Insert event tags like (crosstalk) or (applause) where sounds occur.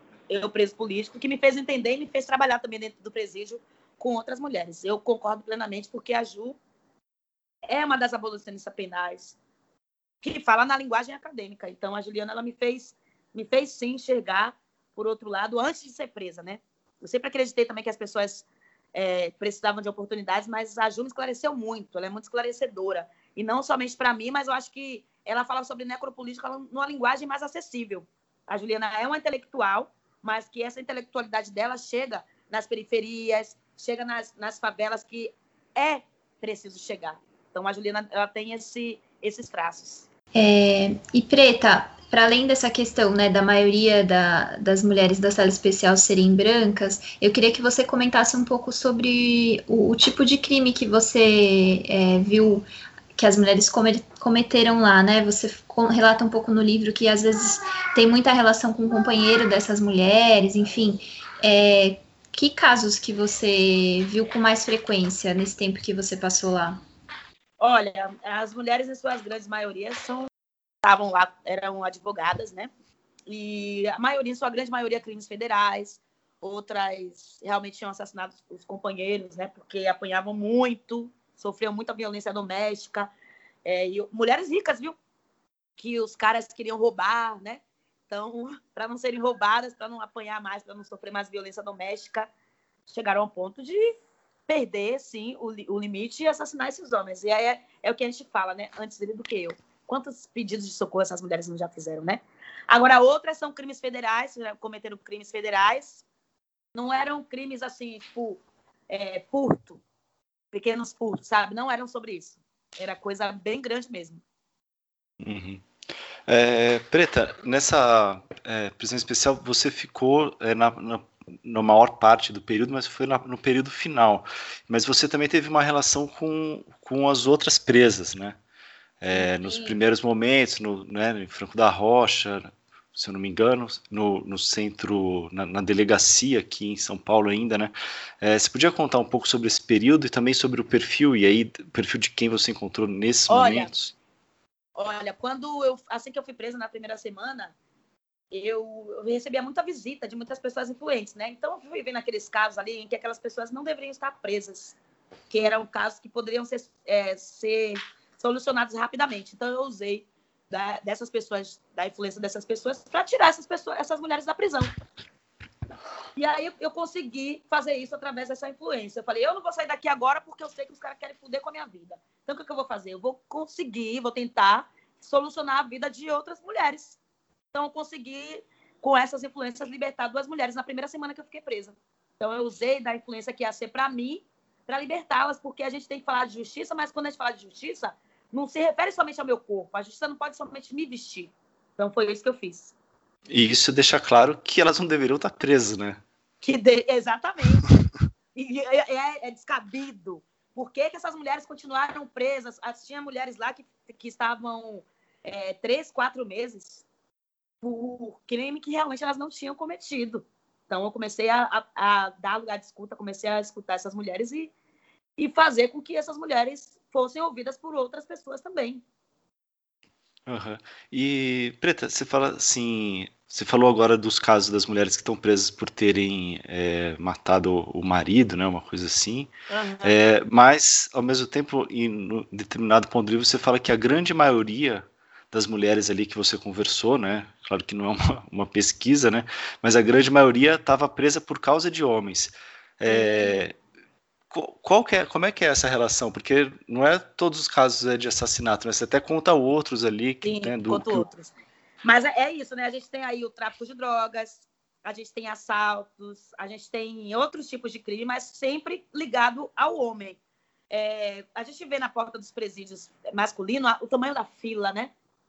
eu preso político, que me fez entender e me fez trabalhar também dentro do presídio com outras mulheres. Eu concordo plenamente, porque a Ju é uma das abolicionistas penais que fala na linguagem acadêmica. Então, a Juliana, ela me fez, me fez sim enxergar por outro lado, antes de ser presa, né? Eu sempre acreditei também que as pessoas é, precisavam de oportunidades, mas a Ju me esclareceu muito, ela é muito esclarecedora. E não somente para mim, mas eu acho que ela fala sobre necropolítica numa linguagem mais acessível. A Juliana é uma intelectual, mas que essa intelectualidade dela chega nas periferias, chega nas, nas favelas que é preciso chegar. Então a Juliana ela tem esse, esses traços. É, e Preta, para além dessa questão né, da maioria da, das mulheres da sala especial serem brancas, eu queria que você comentasse um pouco sobre o, o tipo de crime que você é, viu que as mulheres cometeram lá, né? Você relata um pouco no livro que às vezes tem muita relação com o companheiro dessas mulheres, enfim. É, que casos que você viu com mais frequência nesse tempo que você passou lá? Olha, as mulheres, em suas grandes maiorias, são, estavam lá, eram advogadas, né? E a maioria, em sua grande maioria, crimes federais. Outras realmente tinham assassinado os companheiros, né? Porque apanhavam muito, sofriam muita violência doméstica. É, e mulheres ricas, viu? Que os caras queriam roubar, né? Então, (laughs) para não serem roubadas, para não apanhar mais, para não sofrer mais violência doméstica, chegaram ao ponto de perder, sim, o, o limite e assassinar esses homens. E aí é, é, o que a gente fala, né? Antes dele do que eu. Quantos pedidos de socorro essas mulheres não já fizeram, né? Agora, outras são crimes federais, cometeram crimes federais. Não eram crimes assim, tipo, é, furto, pequenos furtos, sabe? Não eram sobre isso. Era coisa bem grande mesmo. Uhum. É, Preta, nessa é, prisão especial você ficou é, na, na, na, maior parte do período, mas foi na, no período final. Mas você também teve uma relação com, com as outras presas, né? É, nos primeiros momentos, no, né, em Franco da Rocha, se eu não me engano, no, no centro, na, na, delegacia aqui em São Paulo ainda, né? É, você podia contar um pouco sobre esse período e também sobre o perfil, e aí, o perfil de quem você encontrou nesses olha, momentos? Olha, quando eu, assim que eu fui presa na primeira semana, eu, eu recebia muita visita de muitas pessoas influentes, né? Então, eu fui vendo aqueles casos ali em que aquelas pessoas não deveriam estar presas, que eram casos que poderiam ser, é, ser solucionados rapidamente. Então, eu usei da, dessas pessoas, da influência dessas pessoas, para tirar essas pessoas, essas mulheres da prisão. E aí eu consegui fazer isso através dessa influência. Eu falei, eu não vou sair daqui agora porque eu sei que os caras querem foder com a minha vida. Então o que, que eu vou fazer? Eu vou conseguir, vou tentar solucionar a vida de outras mulheres. Então eu consegui, com essas influências, libertar duas mulheres na primeira semana que eu fiquei presa. Então eu usei da influência que ia ser para mim, para libertá-las, porque a gente tem que falar de justiça, mas quando a gente fala de justiça, não se refere somente ao meu corpo. A justiça não pode somente me vestir. Então foi isso que eu fiz. E isso deixa claro que elas não deveriam estar presas, né? Que de... Exatamente. e é, é, descabido. Por que, que, essas mulheres continuaram presas? Tinha mulheres lá que, que estavam é, três, quatro meses por crime que realmente elas não tinham cometido. Então eu comecei a, a, a dar lugar de escuta, comecei a escutar essas mulheres e, e fazer com que essas mulheres fossem ouvidas por outras pessoas também. Uhum. E, Preta, você fala assim, você falou agora dos casos das mulheres que estão presas por terem é, matado o marido, né, uma coisa assim, uhum. é, mas, ao mesmo tempo, em determinado ponto de vista, você fala que a grande maioria das mulheres ali que você conversou, né, claro que não é uma, uma pesquisa, né, mas a grande maioria estava presa por causa de homens. É, qual que é, como é que é essa relação? Porque não é todos os casos é de assassinato, né? Você até conta outros ali que Sim, né, do, que... outros. Mas é, é, isso, né? A gente tem aí o tráfico de drogas, a gente tem assaltos, a gente tem outros tipos de crime, mas sempre ligado ao homem. É, a gente vê na porta dos presídios masculinos o tamanho da fila, né?